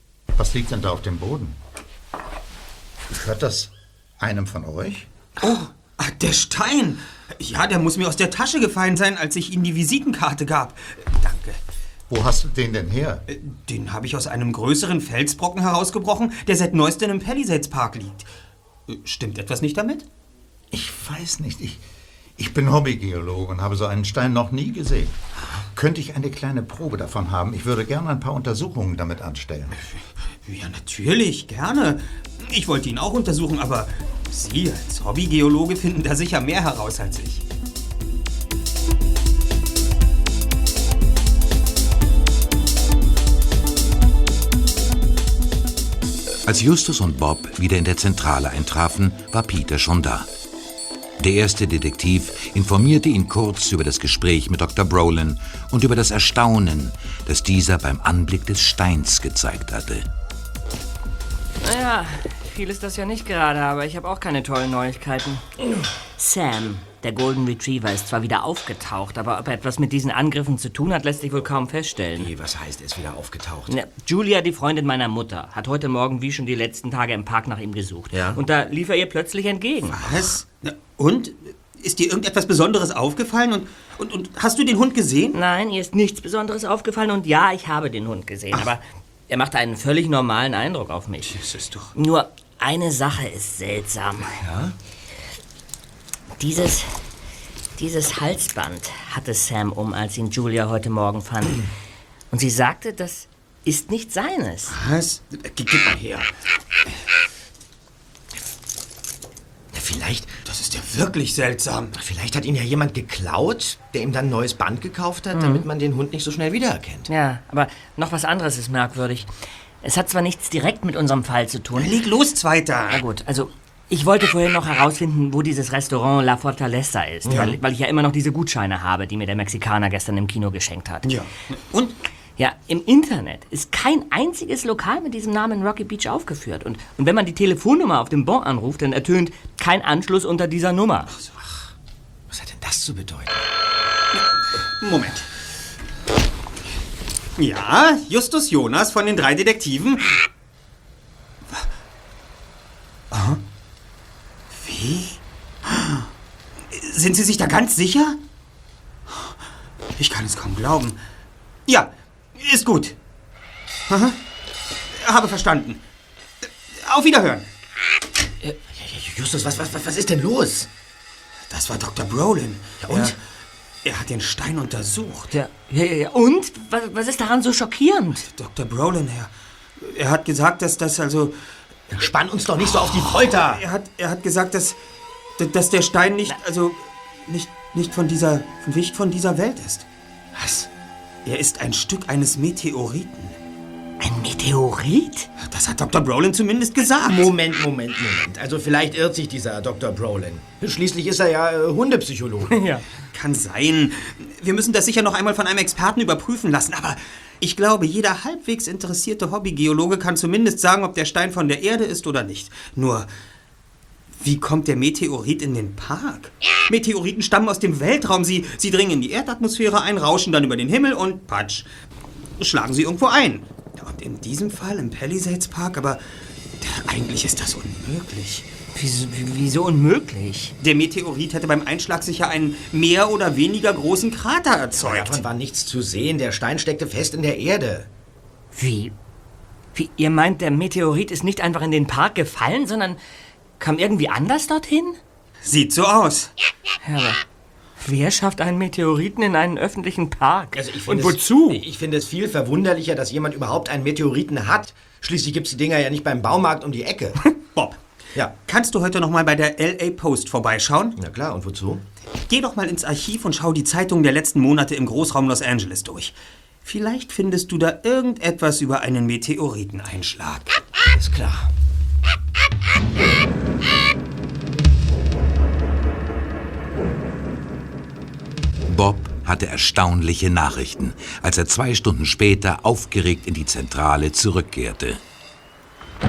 was liegt denn da auf dem Boden? Gehört das einem von euch? Oh, Ah, der Stein. Ja, der muss mir aus der Tasche gefallen sein, als ich Ihnen die Visitenkarte gab. Danke. Wo hast du den denn her? Äh, Den habe ich aus einem größeren Felsbrocken herausgebrochen, der seit neuestem im Palisades Park liegt. Äh, Stimmt etwas nicht damit? Ich weiß nicht. Ich, ich bin Hobbygeologe und habe so einen Stein noch nie gesehen. Könnte ich eine kleine Probe davon haben? Ich würde gerne ein paar Untersuchungen damit anstellen. Ja, natürlich, gerne. Ich wollte ihn auch untersuchen, aber Sie als Hobbygeologe finden da sicher mehr heraus als ich. Als Justus und Bob wieder in der Zentrale eintrafen, war Peter schon da. Der erste Detektiv informierte ihn kurz über das Gespräch mit Dr. Brolin und über das Erstaunen, das dieser beim Anblick des Steins gezeigt hatte. Naja, viel ist das ja nicht gerade, aber ich habe auch keine tollen Neuigkeiten. Sam, der Golden Retriever, ist zwar wieder aufgetaucht, aber ob er etwas mit diesen Angriffen zu tun hat, lässt sich wohl kaum feststellen. Wie, was heißt, er ist wieder aufgetaucht? Na, Julia, die Freundin meiner Mutter, hat heute Morgen wie schon die letzten Tage im Park nach ihm gesucht. Ja? Und da lief er ihr plötzlich entgegen. Was? Na, Und? Ist dir irgendetwas Besonderes aufgefallen? Und, und, und hast du den Hund gesehen? Nein, ihr ist nichts Besonderes aufgefallen und ja, ich habe den Hund gesehen, aber er macht einen völlig normalen Eindruck auf mich. Das ist doch. Nur eine Sache ist seltsam. Ja? Dieses, dieses Halsband hatte Sam um, als ihn Julia heute Morgen fand. Und sie sagte, das ist nicht seines. Was? Gib mal her. Ja, vielleicht, Das ist ja wirklich seltsam. vielleicht hat ihn ja jemand geklaut, der ihm dann ein neues Band gekauft hat, damit man den Hund nicht so schnell wiedererkennt. Ja, aber noch was anderes ist merkwürdig. Es hat zwar nichts direkt mit unserem Fall zu tun. Leg los, Zweiter. Na gut, also ich wollte vorhin noch herausfinden, wo dieses Restaurant La Fortaleza ist, weil, weil ich ja immer noch diese Gutscheine habe, die mir der Mexikaner gestern im Kino geschenkt hat. Ja. Und? Ja, im Internet ist kein einziges Lokal mit diesem Namen Rocky Beach aufgeführt. Und, und wenn man die Telefonnummer auf dem Bon anruft, dann ertönt kein Anschluss unter dieser Nummer. Was hat denn das zu bedeuten? Moment. Ja, Justus Jonas von den drei Detektiven. Aha. Wie? Sind Sie sich da ganz sicher? Ich kann es kaum glauben. Ja, ist gut. Aha. Habe verstanden. Auf Wiederhören. Äh, Justus, was, was, was ist denn los? Das war Dr. Brolin. Ja, und? Er, er hat den Stein untersucht. Ja, ja, ja, ja. Und? Was, was ist daran so schockierend? Dr. Brolin, er, er hat gesagt, dass das also... Spann uns doch nicht so auf die Folter! Er hat, er hat gesagt, dass, dass der Stein nicht, also nicht, nicht von dieser, nicht von dieser Welt ist. Was? Er ist ein Stück eines Meteoriten. Ein Meteorit? Das hat Dr. Brolin zumindest gesagt. Moment, Moment, Moment. Also vielleicht irrt sich dieser Dr. Brolin. Schließlich ist er ja äh, Hundepsychologe. Ja. Kann sein. Wir müssen das sicher noch einmal von einem Experten überprüfen lassen, aber ich glaube, jeder halbwegs interessierte Hobbygeologe kann zumindest sagen, ob der Stein von der Erde ist oder nicht. Nur, wie kommt der Meteorit in den Park? Meteoriten stammen aus dem Weltraum. Sie, sie dringen in die Erdatmosphäre ein, rauschen dann über den Himmel und patsch, schlagen sie irgendwo ein. Und in diesem Fall im Palisades Park, aber eigentlich ist das unmöglich. Wieso, wieso unmöglich? Der Meteorit hätte beim Einschlag sicher einen mehr oder weniger großen Krater erzeugt. Davon war nichts zu sehen. Der Stein steckte fest in der Erde. Wie? Wie, ihr meint, der Meteorit ist nicht einfach in den Park gefallen, sondern kam irgendwie anders dorthin? Sieht so aus. Ja, aber wer schafft einen Meteoriten in einen öffentlichen Park? Also ich Und finde wozu? Es, ich finde es viel verwunderlicher, dass jemand überhaupt einen Meteoriten hat. Schließlich gibt es die Dinger ja nicht beim Baumarkt um die Ecke. Bob, Ja. kannst du heute noch mal bei der LA Post vorbeischauen? Na klar, und wozu? Geh doch mal ins Archiv und schau die Zeitungen der letzten Monate im Großraum Los Angeles durch. Vielleicht findest du da irgendetwas über einen Meteoriteneinschlag. Ist klar. Bob hatte erstaunliche Nachrichten, als er zwei Stunden später aufgeregt in die Zentrale zurückkehrte.